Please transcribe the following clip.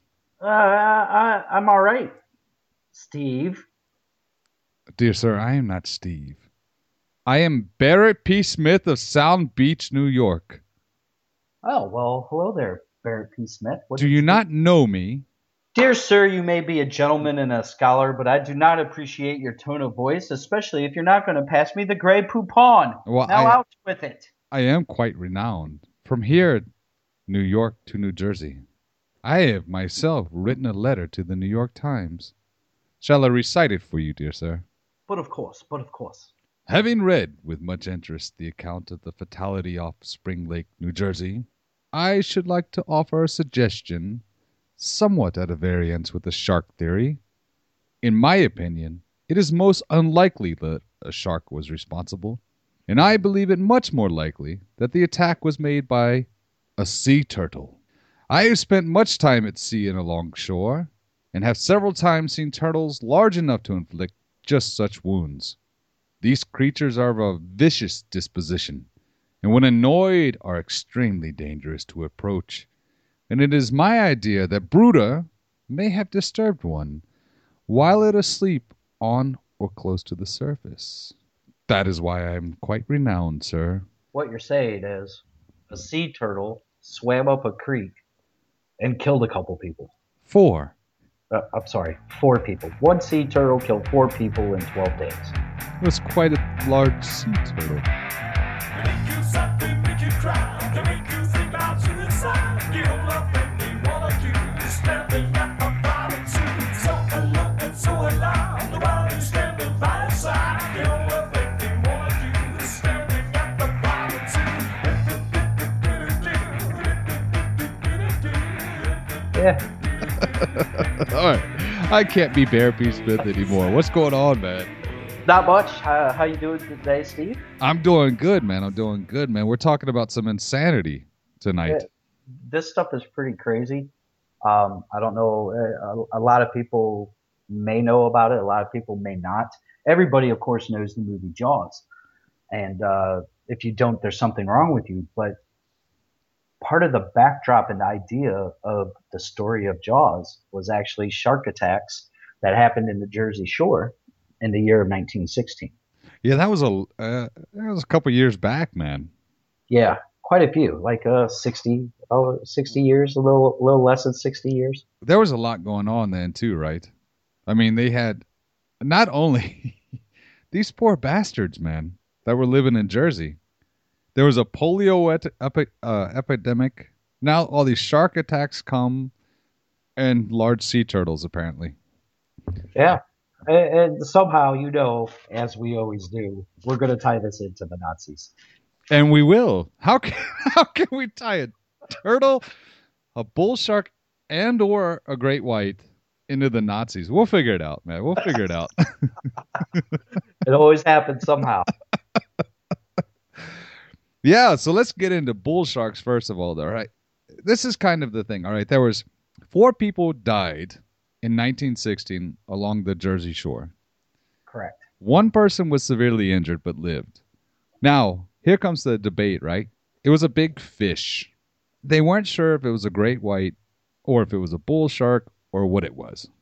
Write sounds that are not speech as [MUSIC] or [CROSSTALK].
Uh, I, I, I'm all right, Steve. Dear sir, I am not Steve. I am Barrett P. Smith of Sound Beach, New York. Oh, well, hello there, Barrett P. Smith. What Do you not know me? Dear sir, you may be a gentleman and a scholar, but I do not appreciate your tone of voice, especially if you're not going to pass me the gray poupon. Well, now I- out with it. I am quite renowned. From here, New York to New Jersey, I have myself written a letter to the New York Times. Shall I recite it for you, dear sir? But of course, but of course. Having read with much interest the account of the fatality off Spring Lake, New Jersey, I should like to offer a suggestion somewhat at a variance with the shark theory. In my opinion, it is most unlikely that a shark was responsible, and I believe it much more likely that the attack was made by a sea turtle. I have spent much time at sea and along shore, and have several times seen turtles large enough to inflict just such wounds. These creatures are of a vicious disposition, and when annoyed are extremely dangerous to approach. And it is my idea that Bruta may have disturbed one while it asleep on or close to the surface. That is why I am quite renowned, sir. What you're saying is a sea turtle swam up a creek and killed a couple people. Four. Uh, I'm sorry, four people. One sea turtle killed four people in 12 days. It was quite a large sea turtle. [LAUGHS] Make you suck, they make you cry, they make you think about suicide. You love and they wanna you, standing at my bottom too. So alone and so alive, nobody's standing by your side. You love and they wanna you, standing at the bottom too. Yeah. All right. I can't be Bear P. Smith anymore. What's going on, man? Not much. How, how you doing today, Steve? I'm doing good, man. I'm doing good, man. We're talking about some insanity tonight. This stuff is pretty crazy. Um, I don't know. uh, A, a lot of people may know about it. A lot of people may not. Everybody, of course, knows the movie Jaws, and uh, if you don't, there's something wrong with you. But part of the backdrop and idea of the story of Jaws was actually shark attacks that happened in the Jersey Shore in the year of 1916. Yeah, that was a uh, that was a couple years back, man. Yeah, quite a few, like uh, 60, oh, 60 years, a little, little less than 60 years. There was a lot going on then too, right? I mean, they had not only [LAUGHS] these poor bastards, man, that were living in Jersey. There was a polio et- epi- uh, epidemic. Now all these shark attacks come, and large sea turtles apparently. Yeah. And, and somehow, you know, as we always do, we're going to tie this into the Nazis. And we will. How can [LAUGHS] how can we tie a turtle, a bull shark, and or a great white into the Nazis? We'll figure it out, man. We'll figure it out. [LAUGHS] It always happens somehow. yeah, so let's get into bull sharks first of all, though. Right. This is kind of the thing. All right. There was four people died in 1916 along the Jersey Shore. Correct. One person was severely injured but lived. Now, here comes the debate, right? It was a big fish. They weren't sure if it was a great white or if it was a bull shark or what it was.